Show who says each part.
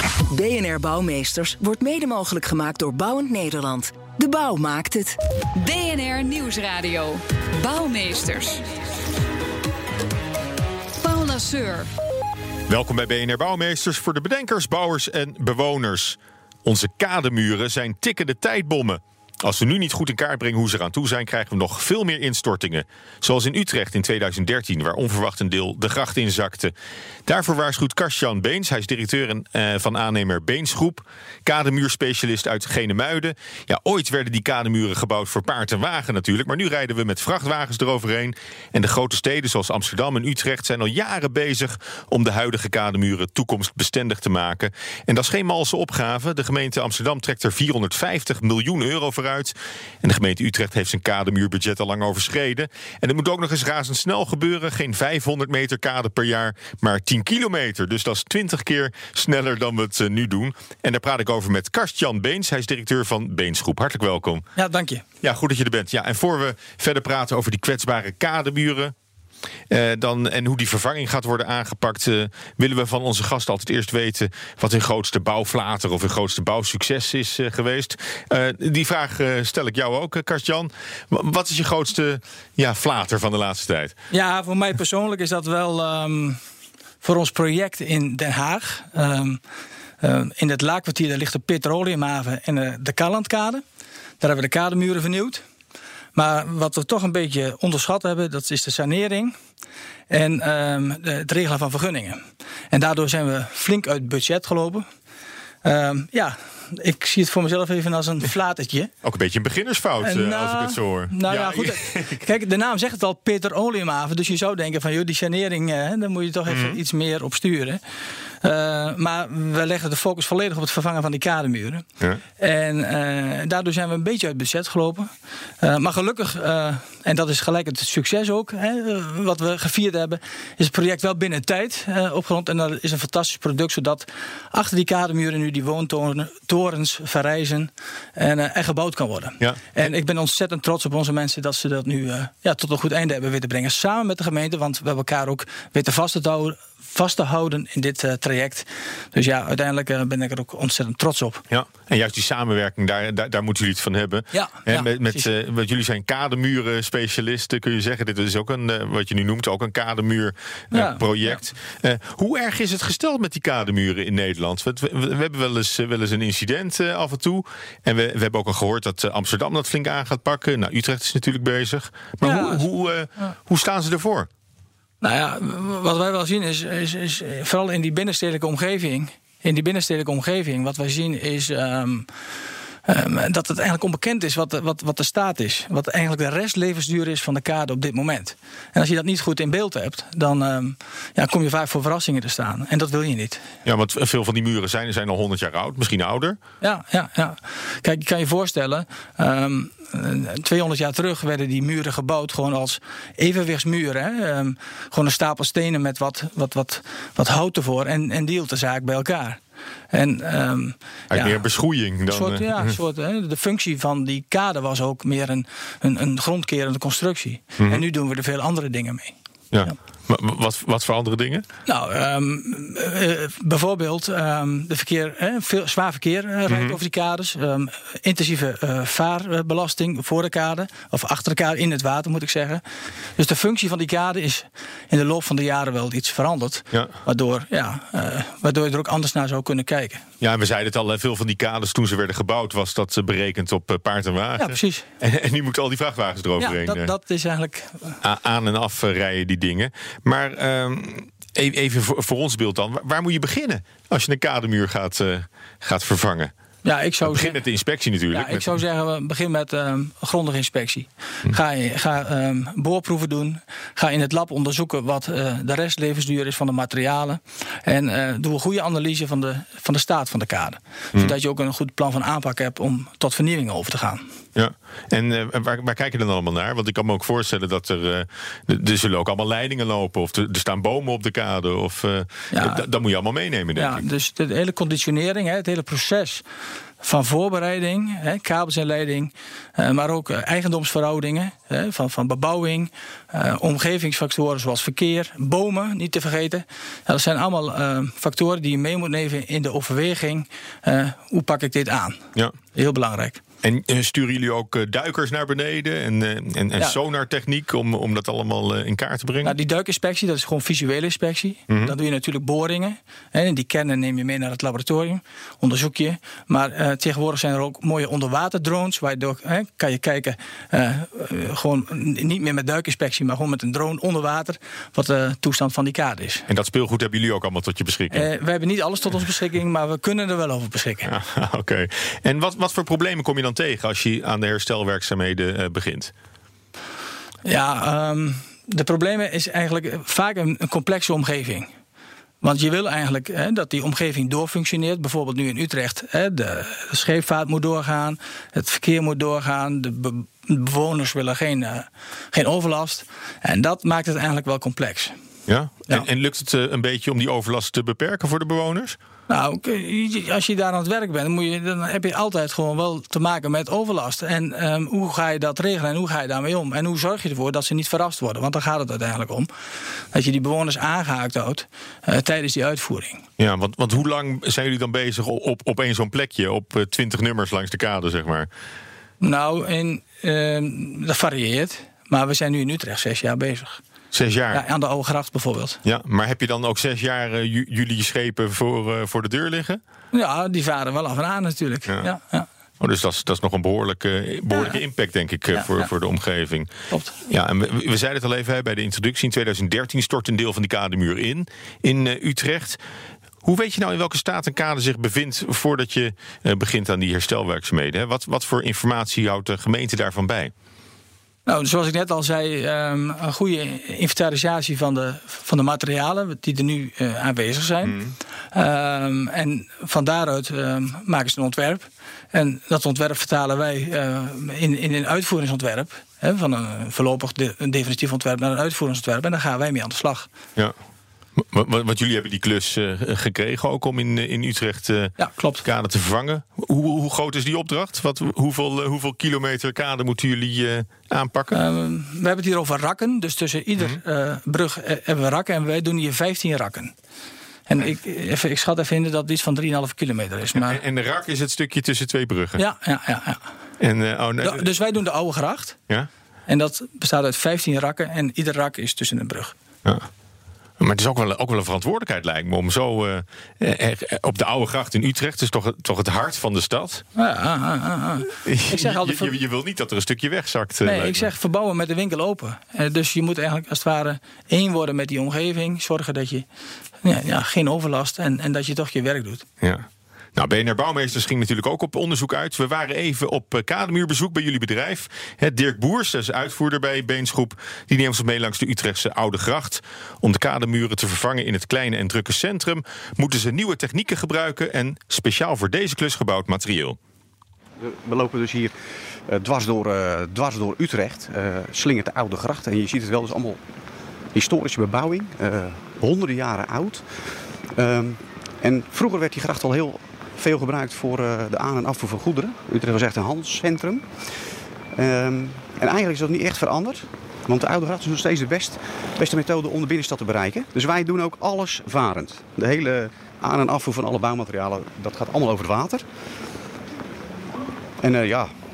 Speaker 1: BNR Bouwmeesters wordt mede mogelijk gemaakt door Bouwend Nederland. De bouw maakt het.
Speaker 2: BNR Nieuwsradio. Bouwmeesters. Paul Lasseur.
Speaker 3: Welkom bij BNR Bouwmeesters voor de bedenkers, bouwers en bewoners. Onze kademuren zijn tikkende tijdbommen. Als we nu niet goed in kaart brengen hoe ze eraan toe zijn, krijgen we nog veel meer instortingen. Zoals in Utrecht in 2013, waar onverwacht een deel de gracht inzakte. Daarvoor waarschuwt Karstjan Beens, hij is directeur eh, van aannemer Beensgroep, kademuurspecialist uit Genemuiden. Ja, ooit werden die kademuren gebouwd voor paard en wagen natuurlijk, maar nu rijden we met vrachtwagens eroverheen. En de grote steden zoals Amsterdam en Utrecht zijn al jaren bezig om de huidige kademuren toekomstbestendig te maken. En dat is geen malse opgave. De gemeente Amsterdam trekt er 450 miljoen euro voor en de gemeente Utrecht heeft zijn kademuurbudget al lang overschreden. En het moet ook nog eens razendsnel gebeuren. Geen 500 meter kade per jaar, maar 10 kilometer. Dus dat is 20 keer sneller dan we het eh, nu doen. En daar praat ik over met Karst-Jan Beens. Hij is directeur van Beensgroep. Hartelijk welkom.
Speaker 4: Ja, dank je.
Speaker 3: Ja, goed dat je er bent. Ja, en voor we verder praten over die kwetsbare kademuren... Uh, dan, en hoe die vervanging gaat worden aangepakt, uh, willen we van onze gasten altijd eerst weten wat hun grootste bouwflater of hun grootste bouwsucces is uh, geweest. die vraag stel ik jou ook, Karstjan. Wat is je grootste ja, flater van de laatste tijd?
Speaker 4: Ja, voor mij persoonlijk is dat wel um, voor ons project in Den Haag. Um, in het laakkwartier daar ligt de petroleumhaven en de Kallandkade. Daar hebben we de kademuren vernieuwd. Maar wat we toch een beetje onderschat hebben, dat is de sanering en de, het regelen van vergunningen. En daardoor zijn we flink uit budget gelopen. Um, ja, ik zie het voor mezelf even als een flatertje.
Speaker 3: Ook een beetje een beginnersfout, nou, als ik het zo hoor.
Speaker 4: Nou ja, ja goed. Kijk, de naam zegt het al, Peter Oliumhaven. Dus je zou denken van, joh, die sanering, uh, daar moet je toch even mm. iets meer op sturen. Uh, maar we leggen de focus volledig op het vervangen van die kademuren. Ja. En uh, daardoor zijn we een beetje uit budget gelopen. Uh, maar gelukkig, en dat is gelijk het succes ook, hè, wat we gevierd hebben, is het project wel binnen tijd opgerond. En dat is een fantastisch product, zodat achter die kademuren nu die woontorens verrijzen en, en gebouwd kan worden. Ja. En ik ben ontzettend trots op onze mensen dat ze dat nu ja, tot een goed einde hebben weten brengen. Samen met de gemeente, want we hebben elkaar ook weten vast te houden vast te houden in dit uh, traject. Dus ja, uiteindelijk uh, ben ik er ook ontzettend trots op.
Speaker 3: Ja, en juist die samenwerking, daar, daar, daar moeten jullie het van hebben.
Speaker 4: Ja,
Speaker 3: en
Speaker 4: ja,
Speaker 3: met, met uh, wat jullie zijn kademuren specialisten, kun je zeggen. Dit is ook een, wat je nu noemt, ook een kademuurproject. Ja, hoe erg is het gesteld met die kademuren in Nederland? We, we, we hebben wel eens, wel eens een incident af en toe. En we, we hebben ook al gehoord dat Amsterdam dat flink aan gaat pakken. Nou, Utrecht is natuurlijk bezig. Maar hoe, hoe, hoe staan ze ervoor?
Speaker 4: Nou ja, wat wij wel zien is, is, is vooral in die binnenstedelijke omgeving. In die binnenstedelijke omgeving, wat wij zien is. Um, Um, dat het eigenlijk onbekend is wat de, wat, wat de staat is. Wat eigenlijk de restlevensduur is van de kade op dit moment. En als je dat niet goed in beeld hebt, dan um, ja, kom je vaak voor verrassingen te staan. En dat wil je niet.
Speaker 3: Ja, want veel van die muren zijn, zijn al 100 jaar oud, misschien ouder.
Speaker 4: Ja, ja, ja. Kijk, je kan je voorstellen. Um, 200 jaar terug werden die muren gebouwd gewoon als evenwichtsmuren. Hè? Um, gewoon een stapel stenen met wat, wat, wat, wat hout ervoor en, en die hield de zaak bij elkaar. En, um,
Speaker 3: ja, meer beschoeiing dan.
Speaker 4: Soort, ja, een soort, hè, de functie van die kade was ook meer een, een, een grondkerende constructie. Mm -hmm. En nu doen we er veel andere dingen mee.
Speaker 3: Ja. ja. Wat, wat voor andere dingen?
Speaker 4: Nou, um, uh, bijvoorbeeld um, de verkeer, veel, zwaar verkeer uh, rijdt mm -hmm. over die kades. Um, intensieve uh, vaarbelasting voor de kade. Of achter de kade in het water, moet ik zeggen. Dus de functie van die kade is in de loop van de jaren wel iets veranderd. Ja. Waardoor, ja, waardoor je er ook anders naar zou kunnen kijken.
Speaker 3: Ja, en we zeiden het al, veel van die kades toen ze werden gebouwd... was dat berekend op paard en wagen.
Speaker 4: Ja, precies.
Speaker 3: En, en nu moeten al die vrachtwagens eroverheen.
Speaker 4: Ja, dat, dat is eigenlijk...
Speaker 3: Aan en af rijden die dingen. Maar um, even voor, voor, ons beeld dan. Waar moet je beginnen als je een kademuur gaat, uh, gaat vervangen?
Speaker 4: Ja, ik zou
Speaker 3: begin met de inspectie natuurlijk.
Speaker 4: Ja, ik zou zeggen, begin met um, grondige inspectie. Hm. Ga, ga um, boorproeven doen. Ga in het lab onderzoeken wat uh, de restlevensduur is van de materialen. En uh, doe een goede analyse van de, van de staat van de kade. Hm. Zodat je ook een goed plan van aanpak hebt om tot vernieuwing over te gaan.
Speaker 3: Ja, en uh, waar, waar kijk je dan allemaal naar? Want ik kan me ook voorstellen dat er. Uh, er zullen ook allemaal leidingen lopen. Of er, er staan bomen op de kade. Of, uh, ja, dat moet je allemaal meenemen, denk
Speaker 4: ja,
Speaker 3: ik.
Speaker 4: Dus de hele conditionering, het hele proces van voorbereiding, hè, kabels en leiding, maar ook eigendomsverhoudingen, hè, van, van bebouwing, omgevingsfactoren zoals verkeer, bomen, niet te vergeten. Ja, dat zijn allemaal factoren die je mee moet nemen in de overweging. hoe pak ik dit aan?
Speaker 3: Ja.
Speaker 4: Heel belangrijk.
Speaker 3: En sturen jullie ook duikers naar beneden en, en, en ja. sonartechniek om, om dat allemaal in kaart te brengen?
Speaker 4: Nou, die duikinspectie, dat is gewoon visuele inspectie.
Speaker 3: Mhm.
Speaker 4: Dan doe je natuurlijk boringen. En die kennen neem je mee naar het laboratorium, onderzoek je. Maar uh, tegenwoordig zijn er ook mooie onderwaterdrones. Waardoor hè, kan je kijken, uh, gewoon niet meer met duikinspectie, maar gewoon met een drone onder water, wat de toestand van die kade is.
Speaker 3: En dat speelgoed hebben jullie ook allemaal tot je beschikking?
Speaker 4: Uh, we hebben niet alles tot onze beschikking, maar we kunnen er wel over beschikken.
Speaker 3: Ja, Oké. Okay. En wat, wat voor problemen kom je tegen als je aan de herstelwerkzaamheden begint?
Speaker 4: Ja, um, de problemen is eigenlijk vaak een, complexe omgeving. Want je wil eigenlijk hè, dat die omgeving doorfunctioneert. Bijvoorbeeld nu in Utrecht. Hè, de, scheepvaart moet doorgaan, het verkeer moet doorgaan. De be bewoners willen geen, uh, geen overlast. En dat maakt het eigenlijk wel complex.
Speaker 3: Ja? ja. En, en, lukt het uh, een beetje om die overlast te beperken voor de bewoners?
Speaker 4: Nou, als je daar aan het werk bent, moet je, dan heb je altijd gewoon wel te maken met overlast. En um, hoe ga je dat regelen en hoe ga je daarmee om? En hoe zorg je ervoor dat ze niet verrast worden? Want daar gaat het uiteindelijk om. Dat je die bewoners aangehaakt houdt uh, tijdens die uitvoering.
Speaker 3: Ja, want, want hoe lang zijn jullie dan bezig op, op, één zo'n plekje, op uh, 20 nummers langs de kade, zeg maar?
Speaker 4: Nou, in, uh, dat varieert. Maar we zijn nu in Utrecht zes jaar bezig.
Speaker 3: Zes jaar?
Speaker 4: Ja, aan de Oude Gracht bijvoorbeeld.
Speaker 3: Ja, maar heb je dan ook zes jaar uh, jullie schepen voor, uh, voor de deur liggen?
Speaker 4: Ja, die varen wel af en aan natuurlijk. Ja. ja.
Speaker 3: Oh, dus dat is, dat is nog een behoorlijke, behoorlijke ja. impact, denk ik, ja, voor, voor de omgeving.
Speaker 4: Klopt.
Speaker 3: Ja, en we, we zeiden het al even bij de introductie. In 2013 stort een deel van die kademuur in, in uh, Utrecht. Hoe weet je nou in welke staat een kade zich bevindt voordat je begint aan die herstelwerkzaamheden? Hè? Wat, wat voor informatie houdt de gemeente daarvan bij?
Speaker 4: Nou, zoals ik net al zei, um, een goede inventarisatie van de, van de materialen die er nu uh, aanwezig zijn.
Speaker 3: Hmm.
Speaker 4: Mm. Um, en van daaruit um, maken ze een ontwerp. En dat ontwerp vertalen wij uh, in, in een uitvoeringsontwerp. Hè, van een voorlopig de, een definitief ontwerp naar een uitvoeringsontwerp. En daar gaan wij mee aan de slag.
Speaker 3: Ja. Want jullie hebben die klus uh, gekregen ook om in, in Utrecht uh,
Speaker 4: ja, klopt.
Speaker 3: kade te vervangen. Hoe, hoe, groot is die opdracht? Wat, hoeveel, hoeveel kilometer kade moeten jullie aanpakken?
Speaker 4: we hebben het hier over rakken. Dus tussen ieder mm -hmm. brug hebben we rakken. En wij doen hier 15 rakken. En ik, even, ik schat even in dat dit van 3,5 kilometer is. Maar...
Speaker 3: En, en, de rak is het stukje tussen twee bruggen?
Speaker 4: Ja, ja, ja. ja.
Speaker 3: En, oh, nee.
Speaker 4: Dus wij doen de oude gracht.
Speaker 3: Ja?
Speaker 4: En dat bestaat uit 15 rakken. En ieder rak is tussen een brug.
Speaker 3: Ja. Maar het is ook wel, ook wel een verantwoordelijkheid, lijkt me, om zo uh, er, op de Oude Gracht in Utrecht, dus toch, toch het hart van de stad.
Speaker 4: Ja, ah, ah, ah. Ik zeg altijd,
Speaker 3: je, je, je, wil niet dat er een stukje wegzakt.
Speaker 4: Nee, ik zeg verbouwen met de winkel open. Uh, dus je moet eigenlijk als het ware één worden met die omgeving. Zorgen dat je ja, ja, geen overlast en, en dat je toch je werk doet.
Speaker 3: Ja. Nou, BNR Bouwmeesters ging natuurlijk ook op onderzoek uit. We waren even op kademuurbezoek bij jullie bedrijf. Dirk Boers, dat is uitvoerder bij Beensgroep, die neemt ons mee langs de Utrechtse Oude Gracht. Om de kademuren te vervangen in het kleine en drukke centrum moeten ze nieuwe technieken gebruiken en speciaal voor deze klus gebouwd materieel.
Speaker 5: We lopen dus hier uh, dwars, door, uh, dwars door Utrecht, uh, slingert de Oude Gracht. En je ziet het wel, dus allemaal historische bebouwing, honderden jaren oud. Um, en vroeger werd die gracht al heel veel gebruikt voor uh, de aan- en afvoer van goederen. Utrecht was echt een handelscentrum. Um, en eigenlijk is dat niet echt veranderd. Want de Oude Gracht is nog steeds de best, beste methode om de binnenstad te bereiken. Dus wij doen ook alles varend. De hele aan- en afvoer van alle bouwmaterialen, dat gaat allemaal over het water. En uh, ja,